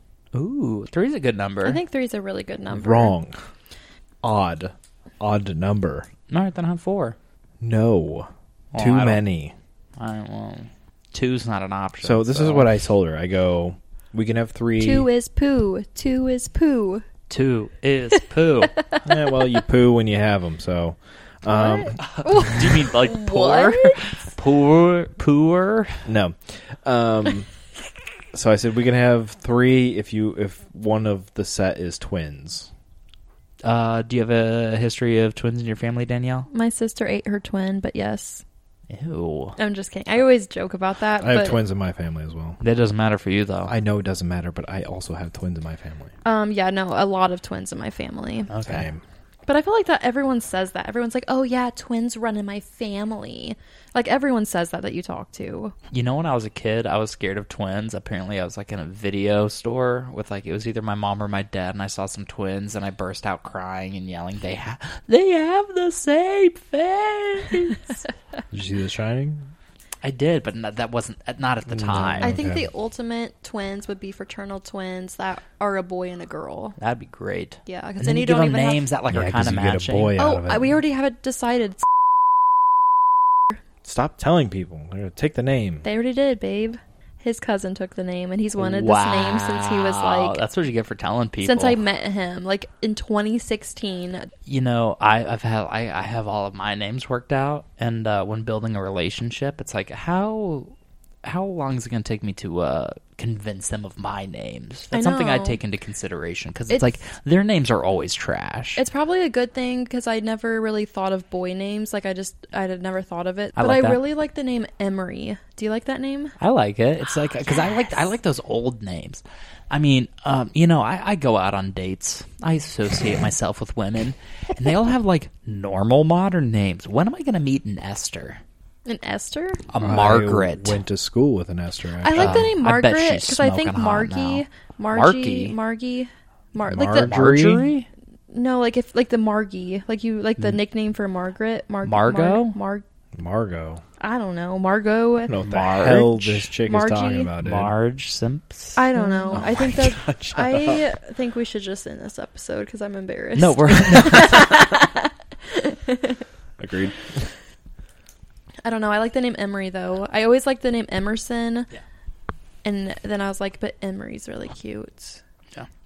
Ooh, three's a good number. I think three's a really good number. Wrong. Odd. Odd number. All right, then have four. No. Well, Oh, I Too don't- many. All right, well, two's not an option. So this is what I told her. I go, we can have three. Two is poo. Two is poo. two is poo. Eh, well, you poo when you have them. So, um, Do you mean like poor, poor, poor? no. Um, so I said we can have three if you if one of the set is twins. Uh, do you have a history of twins in your family, Danielle? My sister ate her twin, but yes. Ew. I'm just kidding. I always joke about that. I have but, twins in my family as well. That doesn't matter for you though. I know it doesn't matter, but I also have twins in my family. Um, yeah, no, a lot of twins in my family. okay. Same. But I feel like that everyone says that. Everyone's like, oh, yeah, twins run in my family. Like, everyone says that that you talk to. You know, when I was a kid, I was scared of twins. Apparently, I was like in a video store with like it was either my mom or my dad, and I saw some twins, and I burst out crying and yelling, "They ha- they have the same face!" Did you see The Shining? I did, but not, that wasn't not at the time. I think Okay. the ultimate twins would be fraternal twins that are a boy and a girl. That'd be great. Yeah, 'cause And then then you you give don't them even have- names that like Yeah, are 'cause kind of you get a matching. boy out oh, of it. I- we already have it decided. It's- Stop telling people. They're gonna take the name. They already did, babe. His cousin took the name, and he's wanted this name since he was Wow, like that's what you get for telling people. since I met him, like in 2016. you know, I, I've had I, I have all of my names worked out, and uh, when building a relationship, it's like how how long is it going to take me to uh, convince them of my names? That's something I know. take into consideration because it's, It's- like their names are always trash. It's probably a good thing because I never really thought of boy names. Like I just I had never thought of it. I but like I that. really like the name Emery. Do you like that name? I like it. It's like because I like I like those old names. I mean, um, you know, I, I go out on dates. I associate myself with women, and they all have like normal modern names. When am I going to meet an Esther? An Esther? A Margaret? I went to school with an Esther. I Actually. like the name Uh, I bet Margaret she's because I, think smoking hot now. Margie, Margie, Marky? Margie, Mar- like the Marjorie? Marjorie? no, like if like the Margie, like you like the nickname for Margaret, Mar- Mm. Margot? Mar- Mar- Margot. I don't know, Margot. I don't know what the Marge? hell this chick Margie? is talking about. Dude. Marge Simpson. I don't Oh know. I think that God, shut I think we should just end this episode because I'm embarrassed. No, we're Agreed. I don't know. I like the name Emery though. I always like the name Emerson. Yeah. And then I was like, but Emery's really cute.